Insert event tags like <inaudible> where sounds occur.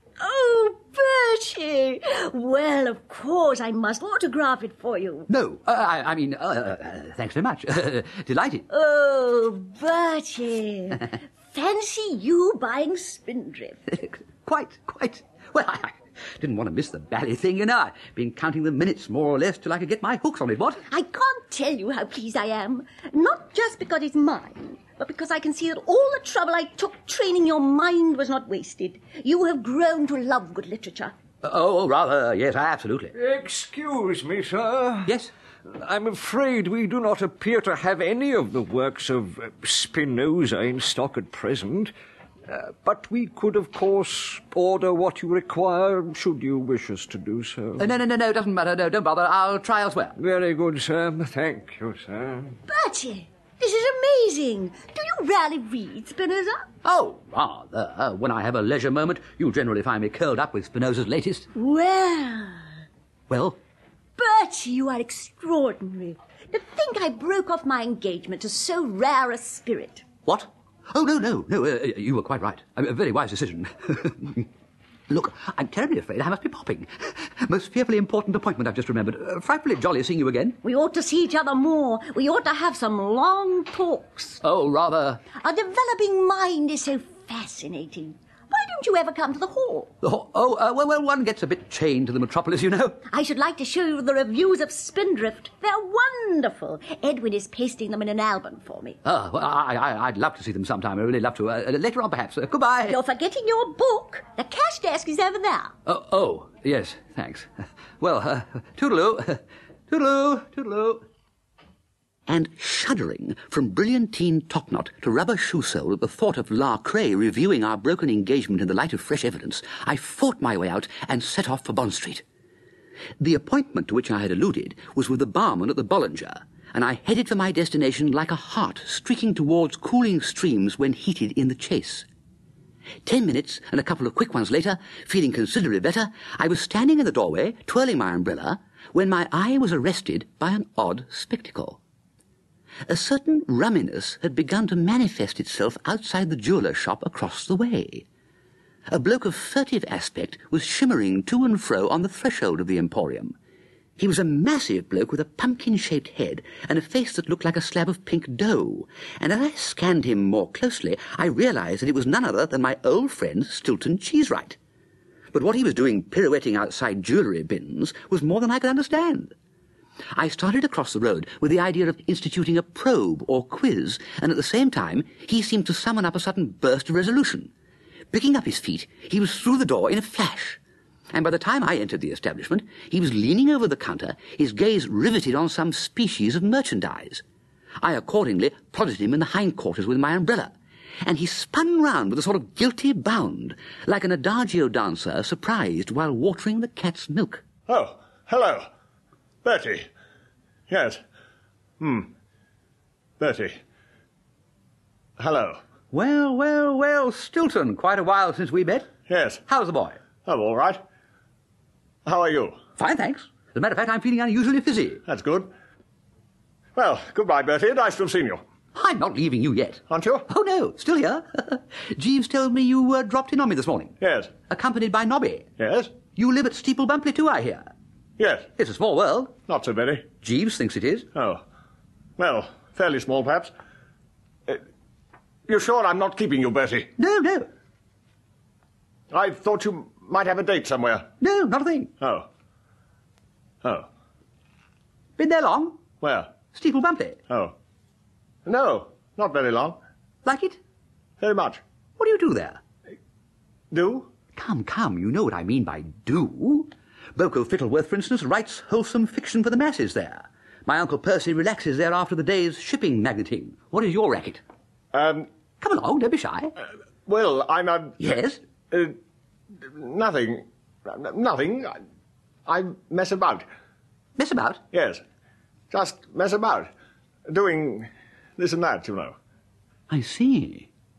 Oh, Bertie. Well, of course, I must autograph it for you. No, uh, I, I mean, uh, uh, thanks so much. <laughs> Delighted. Oh, Bertie. Fancy you buying Spindrift. quite, quite. Well, I, I didn't want to miss the bally thing, you know. I've been counting the minutes more or less till I could get my hooks on it. What? I can't tell you how pleased I am. Not just because it's mine, but because I can see that all the trouble I took training your mind was not wasted. You have grown to love good literature. Oh, oh, rather, yes, absolutely. Excuse me, sir. Yes. I'm afraid we do not appear to have any of the works of uh, Spinoza in stock at present. Uh, but we could, of course, order what you require, should you wish us to do so. Uh, no, no, no, no, doesn't matter. No, don't bother. I'll try elsewhere. Very good, sir. Thank you, sir. Bertie, this is amazing. Do you rarely read Spinoza? Oh, rather. When I have a leisure moment, you generally find me curled up with Spinoza's latest. Well, Well, Bertie, you are extraordinary. To think I broke off my engagement to so rare a spirit. what? Oh, no, no, no, uh, you were quite right. A very wise decision. <laughs> Look, I'm terribly afraid I must be popping. Most fearfully important appointment I've just remembered. Uh, frightfully jolly seeing you again. We ought to see each other more. We ought to have some long talks. Oh, rather. A developing mind is so fascinating. Why don't you ever come to the hall? Oh, oh uh, well, well, one gets a bit chained to the metropolis, you know. I should like to show you the reviews of Spindrift. They're wonderful. Edwin is pasting them in an album for me. Oh, well, I, I, I'd love to see them sometime. I really love to. Uh, uh, later on, perhaps. Uh, goodbye. You're forgetting your book. The cash desk is over there. Oh, oh, yes, thanks. Well, uh, toodaloo, toodaloo, toodaloo. And shuddering from brilliantine topknot to rubber shoe sole at the thought of La Craye reviewing our broken engagement in the light of fresh evidence, I fought my way out and set off for Bond Street. The appointment to which I had alluded was with the barman at the Bollinger, and I headed for my destination like a hart streaking towards cooling streams when heated in the chase. Ten minutes and a couple of quick ones later, feeling considerably better, I was standing in the doorway, twirling my umbrella, when my eye was arrested by an odd spectacle. A certain rumminess had begun to manifest itself outside the jeweller's shop across the way. A bloke of furtive aspect was shimmering to and fro on the threshold of the emporium. He was a massive bloke with a pumpkin shaped head and a face that looked like a slab of pink dough. And as I scanned him more closely, I realized that it was none other than my old friend Stilton Cheesewright. But what he was doing pirouetting outside jewellery bins was more than I could understand. I started across the road with the idea of instituting a probe or quiz, and at the same time he seemed to summon up a sudden burst of resolution. Picking up his feet, he was through the door in a flash. And by the time I entered the establishment, he was leaning over the counter, his gaze riveted on some species of merchandise. I accordingly prodded him in the hindquarters with my umbrella, and he spun round with a sort of guilty bound, like an adagio dancer surprised while watering the cat's milk. Oh, hello. Bertie. Yes. Hmm. Bertie. Hello. Well, well, well, Stilton, quite a while since we met. Yes. How's the boy? I'm all right. How are you? Fine, thanks. As a matter of fact, I'm feeling unusually fizzy. That's good. Well, goodbye, Bertie. Nice to have seen you. I'm not leaving you yet. Aren't you? Oh, no, still here. <laughs> Jeeves told me you uh, dropped in on me this morning, Yes. accompanied by Nobby. Yes? You live at Steeple Bumpley, too, I hear. Yes. It's a small world. Not so many. Jeeves thinks it is. Oh. Well, fairly small, perhaps. Uh, you sure I'm not keeping you, Bertie? No, no, I thought you might have a date somewhere. no, not a thing. Oh. Oh. Been there long? Where? Steeple Bumpley. Oh. No, not very long. Like it? Very much. What do you do there? Do? Come, come, you know what I mean by do. Boko Fittleworth, for instance, writes wholesome fiction for the masses there. My Uncle Percy relaxes there after the day's shipping magneting. What is your racket? Um, uh, Come along, don't be shy. well, I'm, um, Yes? uh, nothing. N- Nothing. I, I mess about. Mess about? Yes. Just mess about. Doing this and that, you know. I see.